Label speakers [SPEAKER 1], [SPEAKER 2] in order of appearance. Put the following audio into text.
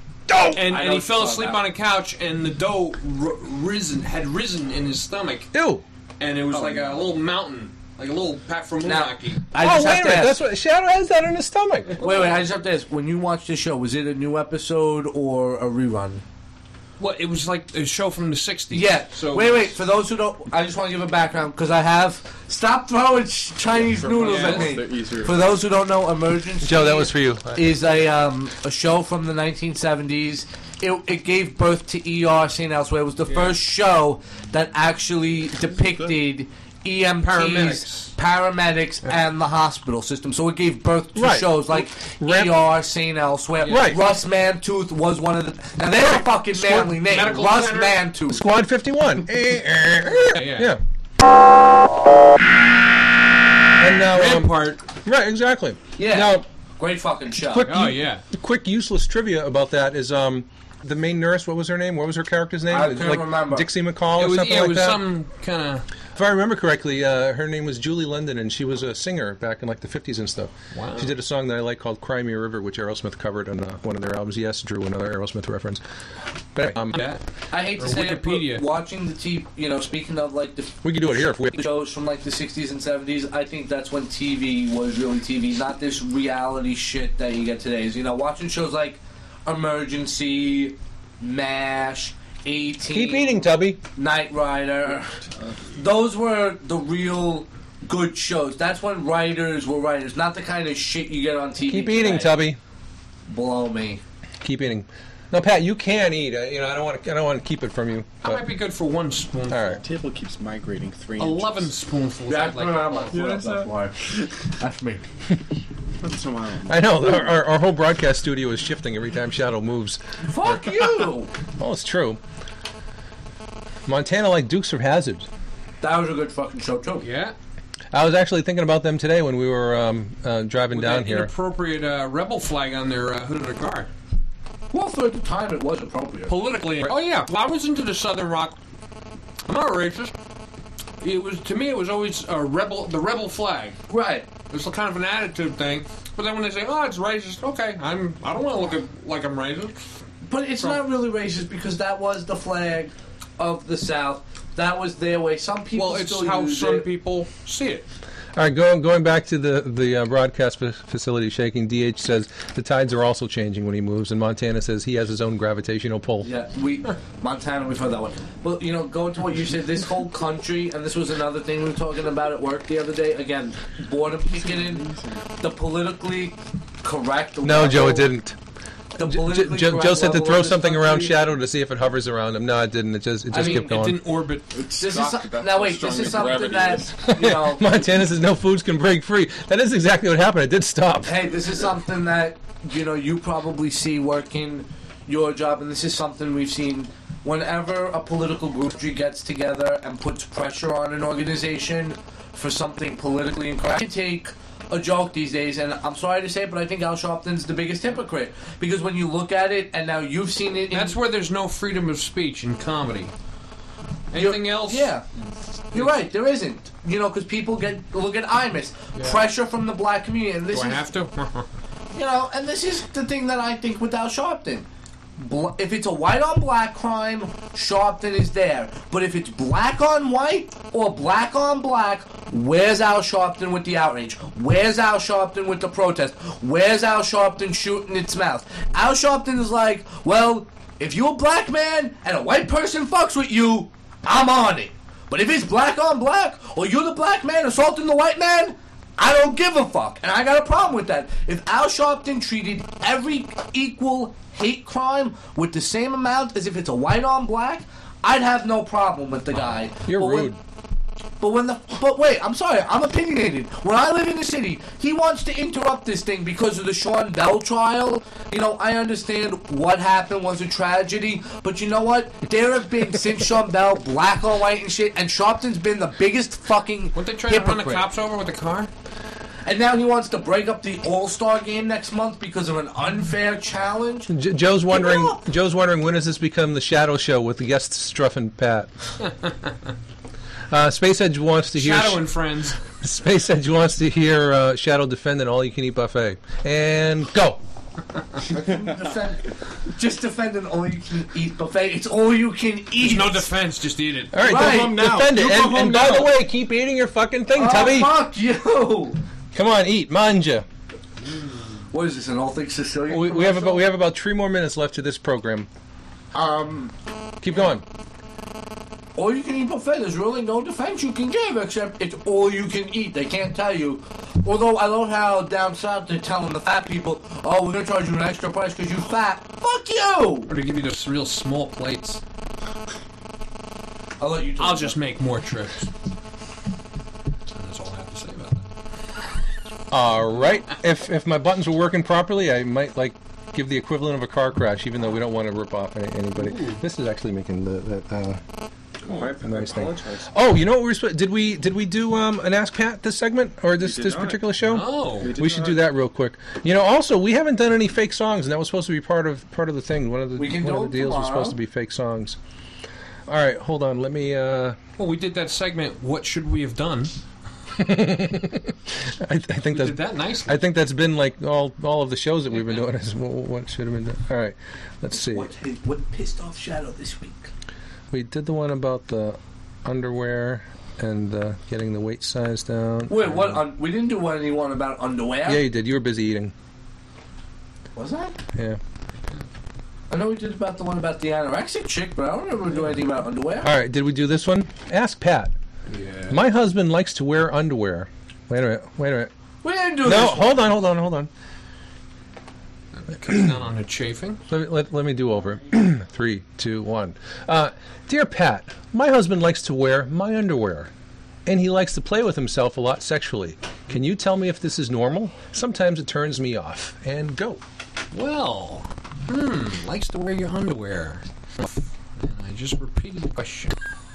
[SPEAKER 1] Dough.
[SPEAKER 2] And,
[SPEAKER 3] I
[SPEAKER 2] and
[SPEAKER 3] know
[SPEAKER 2] he
[SPEAKER 3] what
[SPEAKER 2] fell
[SPEAKER 3] you're
[SPEAKER 2] asleep
[SPEAKER 3] talking
[SPEAKER 2] on a couch, and the dough r- risen had risen in his stomach,
[SPEAKER 4] Ew.
[SPEAKER 2] and it was
[SPEAKER 3] Oh.
[SPEAKER 2] like a little mountain, like a little Pat from
[SPEAKER 3] Now,
[SPEAKER 2] Milwaukee.
[SPEAKER 3] I
[SPEAKER 4] oh
[SPEAKER 3] just
[SPEAKER 4] wait
[SPEAKER 3] have
[SPEAKER 4] a
[SPEAKER 3] to
[SPEAKER 4] minute,
[SPEAKER 3] ask.
[SPEAKER 4] that's what Shadow has that in his stomach.
[SPEAKER 3] Wait, wait. I just have to ask: When you watched the show, was it a new episode or a rerun?
[SPEAKER 2] Well, it was like a show from the '60s.
[SPEAKER 3] Yeah.
[SPEAKER 2] So
[SPEAKER 3] wait, wait. For those who don't, I just want to give a background because I have. Stop throwing ch- Chinese noodles at
[SPEAKER 1] They're
[SPEAKER 3] me.
[SPEAKER 1] easier.
[SPEAKER 3] For those who don't know, Emergency
[SPEAKER 4] Joe, that was for you.
[SPEAKER 3] is a um, a show from the 1970s. It, it gave birth to ER, St. Elsewhere. It was the first show that actually depicted E EMTs, paramedics,
[SPEAKER 2] Paramedics.
[SPEAKER 3] and the hospital system. So it gave birth to
[SPEAKER 4] Right.
[SPEAKER 3] shows like
[SPEAKER 4] Rep-
[SPEAKER 3] ER, St. Elsewhere.
[SPEAKER 4] Right.
[SPEAKER 3] Russ Mantooth was one of the. Now they're a fucking manly name.
[SPEAKER 2] Medical
[SPEAKER 3] Russ
[SPEAKER 2] Center.
[SPEAKER 3] Mantooth.
[SPEAKER 4] Squad 51. Eh, eh, eh.
[SPEAKER 2] Yeah.
[SPEAKER 4] yeah. And now, um,
[SPEAKER 2] Rampart.
[SPEAKER 4] right, exactly.
[SPEAKER 3] Yeah.
[SPEAKER 4] Now,
[SPEAKER 3] Great fucking show.
[SPEAKER 4] quick,
[SPEAKER 2] Oh
[SPEAKER 4] u-
[SPEAKER 2] yeah.
[SPEAKER 4] quick, useless trivia about that is um, the main nurse. What was her name? What was her character's name?
[SPEAKER 3] I can't
[SPEAKER 4] like
[SPEAKER 3] remember.
[SPEAKER 4] Dixie McCall
[SPEAKER 2] It
[SPEAKER 4] or
[SPEAKER 2] was,
[SPEAKER 4] Oh, something
[SPEAKER 2] yeah, it
[SPEAKER 4] like
[SPEAKER 2] was
[SPEAKER 4] that.
[SPEAKER 2] some kind of
[SPEAKER 4] If I remember correctly, uh, her name was Julie London, and she was a singer back in like the '50s and stuff.
[SPEAKER 2] Wow.
[SPEAKER 4] She did a song that I like called "Cry Me a River," which Aerosmith covered on uh, one of their albums. Yes, Drew, another Aerosmith reference. But um,
[SPEAKER 3] I hate to
[SPEAKER 4] Or
[SPEAKER 3] say it, but watching the TV, you know, speaking of like the
[SPEAKER 4] we could do it here if we.
[SPEAKER 3] the shows from like the 60s and 70s, I think that's when TV was really TV, not this reality shit that you get today. Is you know, watching shows like Emergency, MASH, 18,
[SPEAKER 4] Keep eating, Tubby.
[SPEAKER 3] Knight Rider. Those were the real good shows. That's when writers were writers, not the kind of shit you get on TV.
[SPEAKER 4] Keep eating,
[SPEAKER 3] today.
[SPEAKER 4] Tubby.
[SPEAKER 3] Blow me.
[SPEAKER 4] Keep eating. No, Pat, you can eat. I, you know, I don't want to. I don't want to keep it from you.
[SPEAKER 2] I might be good for one spoonful.
[SPEAKER 4] All right.
[SPEAKER 1] Table keeps migrating three.
[SPEAKER 2] Eleven spoonfuls.
[SPEAKER 1] Yeah,
[SPEAKER 2] I'd like.
[SPEAKER 1] no, I'm like, Yeah, that's that's
[SPEAKER 2] why.
[SPEAKER 5] That's me.
[SPEAKER 4] I know our, our, our whole broadcast studio is shifting every time Shadow moves.
[SPEAKER 3] Fuck you!
[SPEAKER 4] Well, it's true. Montana like Dukes of Hazard.
[SPEAKER 3] That was a good fucking show too. Yeah.
[SPEAKER 4] I was actually thinking about them today when we were um, uh, driving
[SPEAKER 2] With
[SPEAKER 4] down
[SPEAKER 2] that
[SPEAKER 4] here.
[SPEAKER 2] inappropriate uh, rebel flag on their uh, hood of the car.
[SPEAKER 3] Well, for the time, it was appropriate.
[SPEAKER 2] Politically, oh yeah. Well, I was into the Southern rock. I'm not racist. It was to me, it was always a rebel, the rebel flag.
[SPEAKER 3] Right.
[SPEAKER 2] It's a kind of an attitude thing. But then when they say, "Oh, it's racist," okay, I'm. I don't want to look at, like I'm racist.
[SPEAKER 3] But it's not really racist because that was the flag of the South. That was their way. Some people
[SPEAKER 2] Well, it's
[SPEAKER 3] still
[SPEAKER 2] how
[SPEAKER 3] use
[SPEAKER 2] some
[SPEAKER 3] it.
[SPEAKER 2] people see it.
[SPEAKER 4] All right, going going back to the the uh, broadcast fa- facility shaking. DH says the tides are also changing when he moves, and Montana says he has his own gravitational pull.
[SPEAKER 3] Yeah, we Montana, we've heard that one. But you know, going to what you said, this whole country, and this was another thing we were talking about at work the other day. Again, boredom kicking in, the politically correct.
[SPEAKER 4] No,
[SPEAKER 3] level-
[SPEAKER 4] Joe, it didn't.
[SPEAKER 3] The
[SPEAKER 4] J-
[SPEAKER 3] politically
[SPEAKER 4] Joe,
[SPEAKER 3] correct
[SPEAKER 4] Joe said to
[SPEAKER 3] level
[SPEAKER 4] throw
[SPEAKER 3] of this
[SPEAKER 4] something around
[SPEAKER 3] country-
[SPEAKER 4] Shadow to see if it hovers around him. No, it didn't. It just it just kept going.
[SPEAKER 2] orbit.
[SPEAKER 3] This is so- now wait. This is something that you know.
[SPEAKER 4] Montana says no foods can break free. That is exactly what happened. It did stop.
[SPEAKER 3] Hey, this is something that you know you probably see working your job, and this is something we've seen whenever a political group gets together and puts pressure on an organization for something politically incorrect. You take a joke these days, and I'm sorry to say, it, but I think Al Sharpton's the biggest hypocrite because when you look at it, and now you've seen it. In,
[SPEAKER 2] That's where there's no freedom of speech in comedy. Anything else?
[SPEAKER 3] Yeah. You're right. There isn't, you know, because people get look at IMIS
[SPEAKER 2] Yeah.
[SPEAKER 3] pressure from the black community, and this
[SPEAKER 2] Do I
[SPEAKER 3] is
[SPEAKER 2] have to?
[SPEAKER 3] You know, and this is the thing that I think with Al Sharpton. Bl- if it's a white on black crime, Sharpton is there. But if it's black on white or black on black, where's Al Sharpton with the outrage? Where's Al Sharpton with the protest? Where's Al Sharpton shooting its mouth? Al Sharpton is like, well, if you're a black man and a white person fucks with you, I'm on it. But if it's black on black or you're the black man assaulting the white man, I don't give a fuck, and I got a problem with that. If Al Sharpton treated every equal hate crime with the same amount as if it's a white on black, I'd have no problem with the guy. You're rude. but when the but wait, I'm sorry, I'm opinionated. When I live in the city, he wants to interrupt this thing because of the Sean Bell trial. You know, I understand what happened was a tragedy, but you know what? There have been since Sean Bell black on white and shit, and Sharpton's been the biggest fucking. What
[SPEAKER 2] they trying to run the cops over with a car?
[SPEAKER 3] and now he wants to break up the All Star game next month because of an unfair challenge.
[SPEAKER 4] J- Joe's wondering. Joe's wondering when does this become the Shadow Show with the guests Struff and Pat. Uh, Space Edge wants to hear.
[SPEAKER 2] Shadow and friends.
[SPEAKER 4] Space Edge wants to hear uh, Shadow defend an all-you-can-eat buffet. And go.
[SPEAKER 3] defend, just defend an all you can eat buffet. It's all you can eat.
[SPEAKER 2] No defense, just eat it.
[SPEAKER 4] All right, defend- defend it. And, and by the way, keep eating your fucking thing,
[SPEAKER 3] Oh,
[SPEAKER 4] Tubby.
[SPEAKER 3] fuck you.
[SPEAKER 4] Come on, eat, manja.
[SPEAKER 3] What is this? An all things Sicilian?
[SPEAKER 4] We, we have about we have about three more minutes left to this program.
[SPEAKER 3] Um,
[SPEAKER 4] Keep going.
[SPEAKER 3] all you can eat buffet. There's really no defense you can give except it's all you can eat. They can't tell you. Although I love how down south they're telling the fat people, "Oh, we're gonna charge you an extra price because you fat." Fuck you.
[SPEAKER 2] Or to give you those real small plates.
[SPEAKER 3] I'll let you.
[SPEAKER 2] I'll just make more trips. And that's all I have to say about that.
[SPEAKER 4] All right. If if my buttons were working properly, I might like give the equivalent of a car crash, even though we don't want to rip off any, anybody. This is actually making the that. Uh,
[SPEAKER 1] Oh, I, I
[SPEAKER 4] Nice thing.
[SPEAKER 1] apologize.
[SPEAKER 4] Oh, you know what we were supposed did we did we do um, an Ask Pat this segment or this
[SPEAKER 1] did
[SPEAKER 4] this
[SPEAKER 1] not.
[SPEAKER 4] particular show?
[SPEAKER 1] No. We
[SPEAKER 4] we,
[SPEAKER 1] did
[SPEAKER 4] should
[SPEAKER 1] not.
[SPEAKER 4] do that real quick. You know, also we haven't done any fake songs, and that was supposed to be part of part of the thing. One of the
[SPEAKER 1] We can
[SPEAKER 4] one of
[SPEAKER 1] do
[SPEAKER 4] the
[SPEAKER 1] it
[SPEAKER 4] deals was
[SPEAKER 1] tomorrow.
[SPEAKER 4] supposed to be fake songs. All right, hold on. Let me uh,
[SPEAKER 2] Well, we did that segment. What should we have done?
[SPEAKER 4] I, th- I think that's
[SPEAKER 2] did that nicely.
[SPEAKER 4] I think that's been like all all of the shows that we've been doing is what, what should have been done. All right, let's see.
[SPEAKER 3] What, what pissed off Shadow this week?
[SPEAKER 4] We did the one about the underwear and uh, getting the waist size down.
[SPEAKER 3] Wait, what? Un- we didn't do anyone about underwear.
[SPEAKER 4] Um, Yeah, you did. You were busy eating.
[SPEAKER 3] Was that?
[SPEAKER 4] Yeah.
[SPEAKER 3] I know we did about the one about the anorexic chick, but I don't remember doing anything about underwear.
[SPEAKER 4] All right, did we do this one? Ask Pat.
[SPEAKER 3] Yeah.
[SPEAKER 4] My husband likes to wear underwear. Wait a minute. Wait a minute.
[SPEAKER 3] We didn't do
[SPEAKER 4] No,
[SPEAKER 3] this.
[SPEAKER 4] hold on, hold on, hold on.
[SPEAKER 2] Comes down on a chafing.
[SPEAKER 4] Let me, let, let me do over. Three, two, one. Uh, Dear Pat, my husband likes to wear my underwear, and he likes to play with himself a lot sexually. Can you tell me if this is normal? Sometimes it turns me off. And go.
[SPEAKER 2] Well, hmm, likes to wear your underwear. And I just repeated the question.